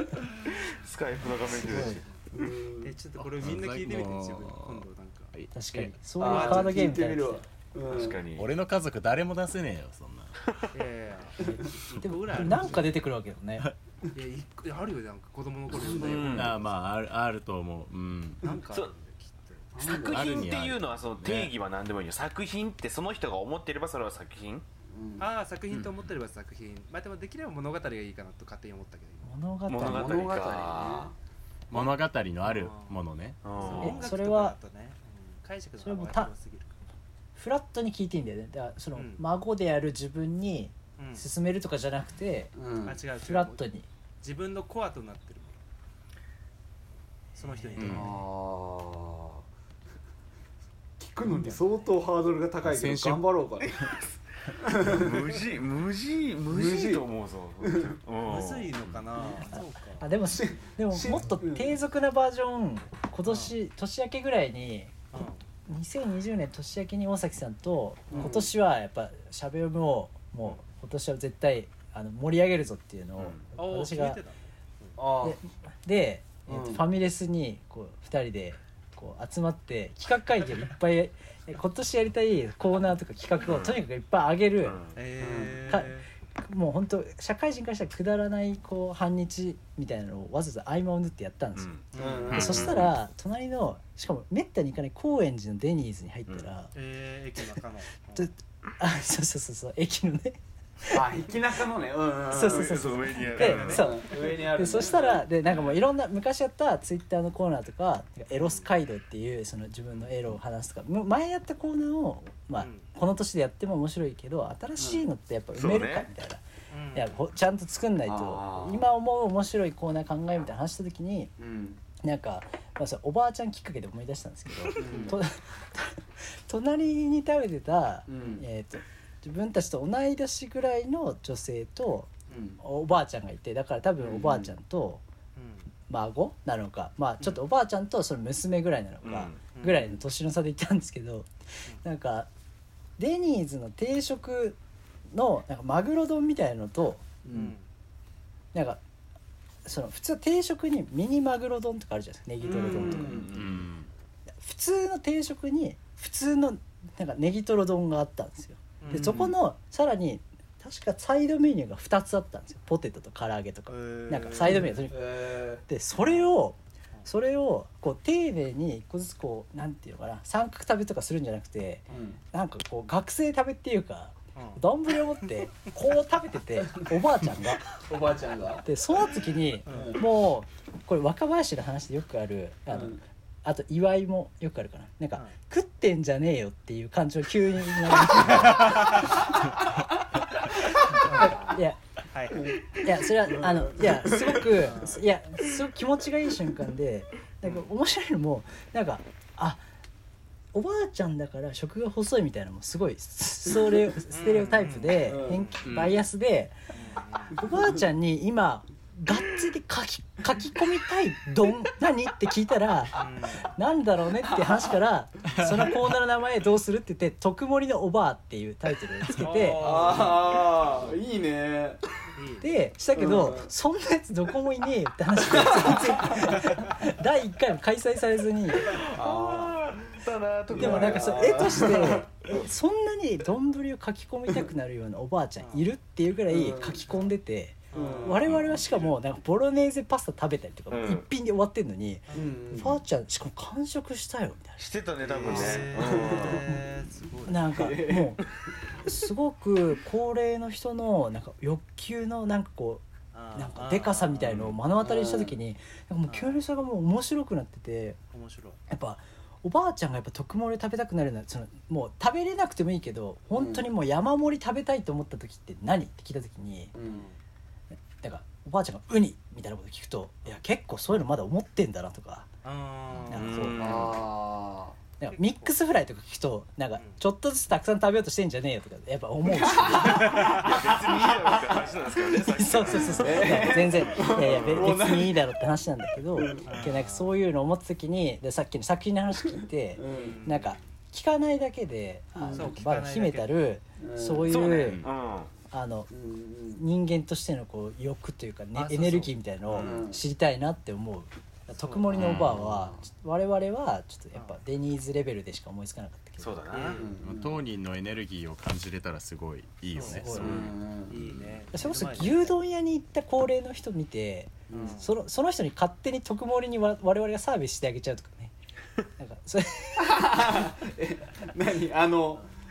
スカイプの画面出てきてうんうえちょっとこれ みんな聞いてみてあ自分もう今度なんか確かにえそういうカードあちゲームみょっと聞たいていみなるやわうん確かに俺の家族誰も出せねえよそんないやいやいやつでも僕らなんか出てくるわけよねいや一個いやあるよなんか子供の頃読んだうんよあーまああるあると思ううんなんかあるんだよきっと作品っていうのはその定義は何でもいいよ作品ってその人が思ってればそれは作品ああ作品と思ってれば作品、まあでもできれば物語がいいかなと勝手に思ったけど物語物語物語か物語のあるものね今え音楽それはとかだとね、うん解釈のそれはもう幅たが広すぎるかフラットに聞いていいんだよねだからその、うん孫である自分にら、うん進めるとかじゃなくて、うんあ違う違うフラットに自分のコアとなってるものその人にとって、うんあー聞くのに相当ハードルが高いけ先週ど頑張ろうかね無事無事無事と思うぞむずいのかな、そうかあでもしでもしもっと低俗なバージョン今年、年明けぐらいにうん2020年年明けに大崎さんと、うん今年はやっぱしゃべるをもう今年は絶対あの盛り上げるぞっていうのを、おお私決がめてたあーで、えーとうんファミレスにこう2人でこう集まって企画会議をいっぱいえ今年やりたいコーナーとか企画をとにかくいっぱい上げる、えかえもう本当社会人からしたらくだらないこう半日みたいなのをわざわざ合間を縫ってやったんですよ、うんでそしたら隣のしかもめったに行かない高円寺のデニーズに入ったら、えー、駅の中のちょあそうそうそうそう駅のねあ行き中のねうんうんんそうそうそうそう上にあでそう上にあるでそしたらでなんかもういろんな昔やったツイッターのコーナーとか「なんかエロス街道」っていうその自分のエロを話すとかむ前やったコーナーを、まあうんこの年でやっても面白いけど新しいのってやっぱ埋めるそうかねみたいな、うんいやほちゃんと作んないあとー今思う面白いコーナー考えみたいな話した時にうんなんか、まあ、それおばあちゃんきっかけで思い出したんですけど、と 隣に食べてた、うんえー、と自分たちと同い年ぐらいの女性とうんおばあちゃんがいてだから多分おばあちゃんと。うん孫なのかまあちょっとおばあちゃんとその娘ぐらいなのかぐらいの年の差で行ったんですけどなんかデニーズの定食のなんかマグロ丼みたいなのとううんんなんかその普通は定食にミニマグロ丼とかあるじゃないですかネギトロ丼とかうんうん普通の定食に普通のなんかネギトロ丼があったんですようんでそこのさらに確かサイドメニューが2つあったんですよポテトと唐揚げとかえーなんかサイドメニューとにかくえでそれをそれをこう丁寧に一個ずつこうなんていうのかな三角食べとかするんじゃなくてーうんなんかこう学生食べっていうかうん丼を持ってこう食べてておばあちゃんが。おばあちゃんがでその時にうんもうこれ若林の話でよくあるあの、うんあと祝いもよくあるかななんか、食ってんじゃねえよってい う感情が急にいやはいはいいやそれはあのいやすごくいやすごく気持ちがいい瞬間でなんか面白いのもなんかあおばあちゃんだから食が細いみたいなのもすごいストレオステレオタイプで偏見バイアスでおばあちゃんに今がっつり書き書き込みたい丼何って聞いたらなんだろうねって話からそのコーナーの名前どうするって言って「特盛りのおばあ」っていうタイトルをつけて。ああいいねでしたけど、うんそんなやつどこもいねえよって話で 第1回も開催されずにあったなとでもなんかそううん絵としてそんなに丼を書き込みたくなるようなおばあちゃんいるっていうぐらい書うんき込んでて、うん我々はしかもなんかボロネーゼパスタ食べたりとか、うん一品で終わってんのに、うんばあちゃんしかも完食したよみたいしてたね多分ね、へーすごいななんかもうすごく高齢の人のなんか欲求のなんかこうなんかでかさみたいのを目の当たりにした時になんかもう急にそれがもう面白くなってて面白いやっぱおばあちゃんがやっぱ特盛り食べたくなるのはそのもう食べれなくてもいいけど本当にもう山盛り食べたいと思った時って何って聞いた時にうんだからおばあちゃんがウニみたいなこと聞くといや結構そういうのまだ思ってんだなとかあなーんかうそうんあなんかミックスフライとか聞くとなんかちょっとずつたくさん食べようとしてんじゃねえよとかやっぱ思うし。別にいいだろうって話なんですけどねさっきそうそうそうそう、いや全然いやいやべ別にいいだろうって話なんだけどけどなんかそういうのを思った時にでさっきの作品の話聞いてー、うんなんか聞かないだけであそうの聞かまないだだけ秘めたるうんそういうそうねあのうんうん人間としてのこう欲というか、ねあそうそうエネルギーみたいのをうん知りたいなって思う。特盛りのおばあは、ちょっと我々はちょっとやっぱデニーズレベルでしか思いつかなかったけうんそどうだな、うん当人のエネルギーを感じれたらすごいいいよねそうそうういうんいいねそれこそ牛丼屋に行った高齢の人見てうんそのその人に勝手に特盛りにわ我々がサービスしてあげちゃうとかねなんかそれ何あの